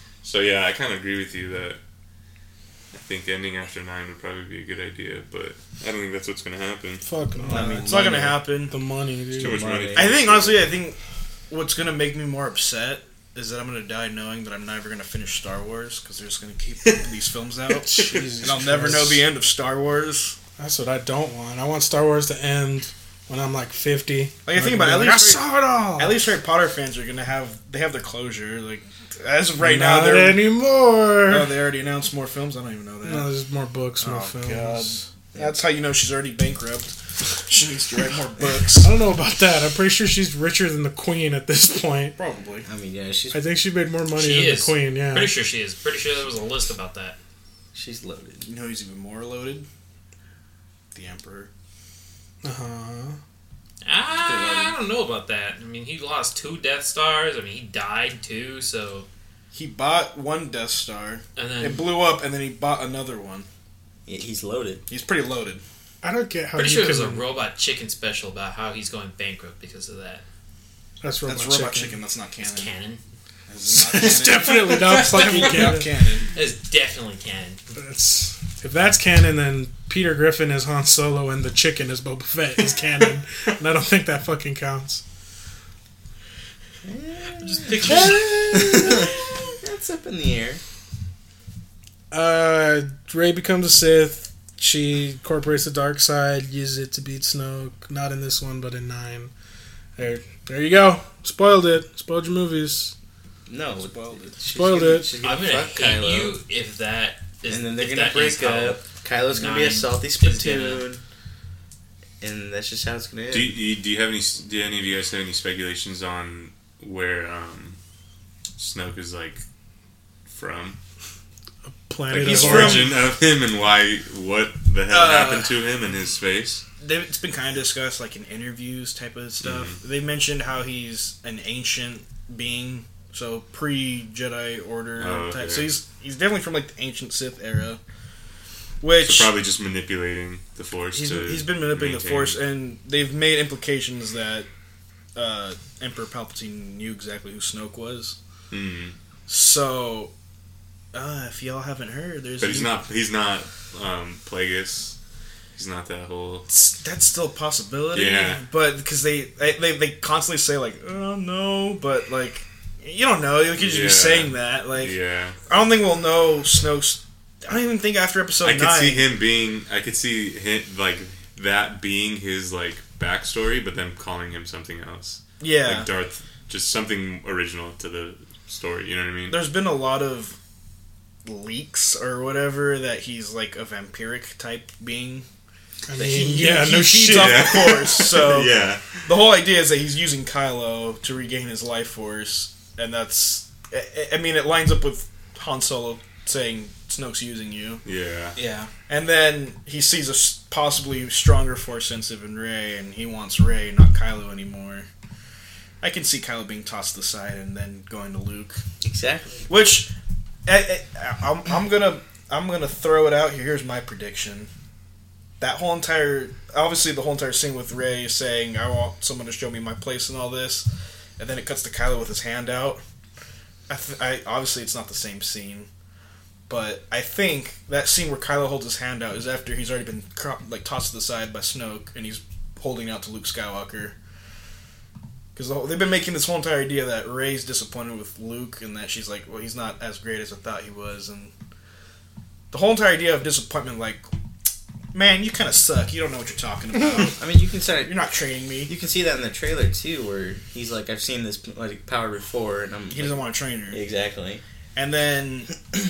So yeah, I kind of agree with you that I think ending after nine would probably be a good idea, but I don't think that's what's going to happen. Fuck no. I mean, it's not gonna happen. the money, It's too dude. much money. I think honestly, I think what's gonna make me more upset is that I'm gonna die knowing that I'm never gonna finish Star Wars because they're just gonna keep these films out, Jesus and I'll never know Christ. the end of Star Wars. That's what I don't want. I want Star Wars to end when I'm like 50. Like I Like, think about it, at like, least I saw it all. At least Harry Potter fans are gonna have they have their closure. Like as of right now, Not they're anymore. oh, they already announced more films. I don't even know that. No, there's more books, more Oh, films. That's how you know she's already bankrupt. She needs to write more books. I don't know about that. I'm pretty sure she's richer than the Queen at this point. Probably. I mean, yeah, she's I think she made more money She than is. the Queen. Yeah. Pretty sure she is. Pretty sure there was a list about that. she's loaded. You know he's even more loaded? The Emperor. Uh-huh. Ah, I don't know about that. I mean, he lost two Death Stars. I mean, he died too. So He bought one Death Star. and then Mm. It blew up, and then he bought another one. Yeah, he's loaded. He's pretty loaded. I don't get how pretty you sure can. there's a robot chicken special about how he's going bankrupt because of that. that's robot That's Robot Chicken. chicken. That's not canon. It's canon. That's not it's canon. definitely not fucking Definitely not canon. canon. It's definitely canon. That's, if that's canon, then Peter Griffin is Han Solo and the chicken is Boba Fett is canon, and I don't think that fucking counts. Just picture That's up in the air. Uh, Ray becomes a Sith. She incorporates the dark side, uses it to beat Snoke. Not in this one, but in nine. There, there you go. Spoiled it. Spoiled your movies. No, Spoiled it. she's Spoiled gonna- it. She's I'm gonna gonna fuck hate Kylo, you if that is. and then they're if gonna that is break how- up. Kylo's gonna be a nine salty is gonna- spittoon, and that's just how it's gonna end. Do you, do you have any? Do any of you guys have any speculations on where um, Snoke is like from? Planet Like of the Origin. origin of him and why, what the hell Uh, happened to him and his face. They- It's been kind of discussed, like in interviews type of stuff. They mentioned how he's an ancient being, so pre Jedi Order Oh, type. okay. So he's he's definitely from like the ancient Sith era, which So probably just manipulating the Force he's, to. he's been manipulating the maintain- force and they've made implications that uh, emperor palpatine knew exactly who snoke was Mm. so uh, if y'all haven't heard there's But he's not. He's not um, Plagueis. He's not that whole. It's- that's still a possibility Yeah. but because they, they they they constantly say like oh no but like you don't know you could just be Yeah. saying that like Yeah, i don't think we'll know snoke's i don't even think after episode I could 9 see him being. I could see him like that being his like backstory, but then calling him something else. yeah Like Darth, just something original to the story. You know what I mean? there's been a lot of leaks or whatever that he's like a vampiric type being. I That mean, he, yeah, he no feeds shit. off Yeah. the force. So yeah, the whole idea is that he's using Kylo to regain his life force, and that's. I- I mean, it lines up with Han Solo saying Snoke's using you, yeah. Yeah. and then he sees a s- possibly stronger force sensitive in Rey, and he wants Rey, not Kylo anymore. I can see Kylo being tossed aside and then going to Luke. exactly. Which I, I, I'm, I'm gonna I'm gonna throw it out here. Here's my prediction. That whole entire obviously the whole entire scene with Ray saying I want someone to show me my place and all this and then it cuts to Kylo with his hand out. I, th- I obviously it's not the same scene, but I think that scene where Kylo holds his hand out is after he's already been cro- like tossed to the side by Snoke, and he's holding out to Luke Skywalker. Because the whole- they've been making this whole entire idea that Ray's disappointed with Luke, and that she's like, well, he's not as great as I thought he was, and the whole entire idea of disappointment, like, man, you kind of suck. You don't know what you're talking about. I mean, you can start. You're not training me. You can see that in the trailer too, where he's like, "I've seen this like power before," and I'm He doesn't want to train her. exactly. And then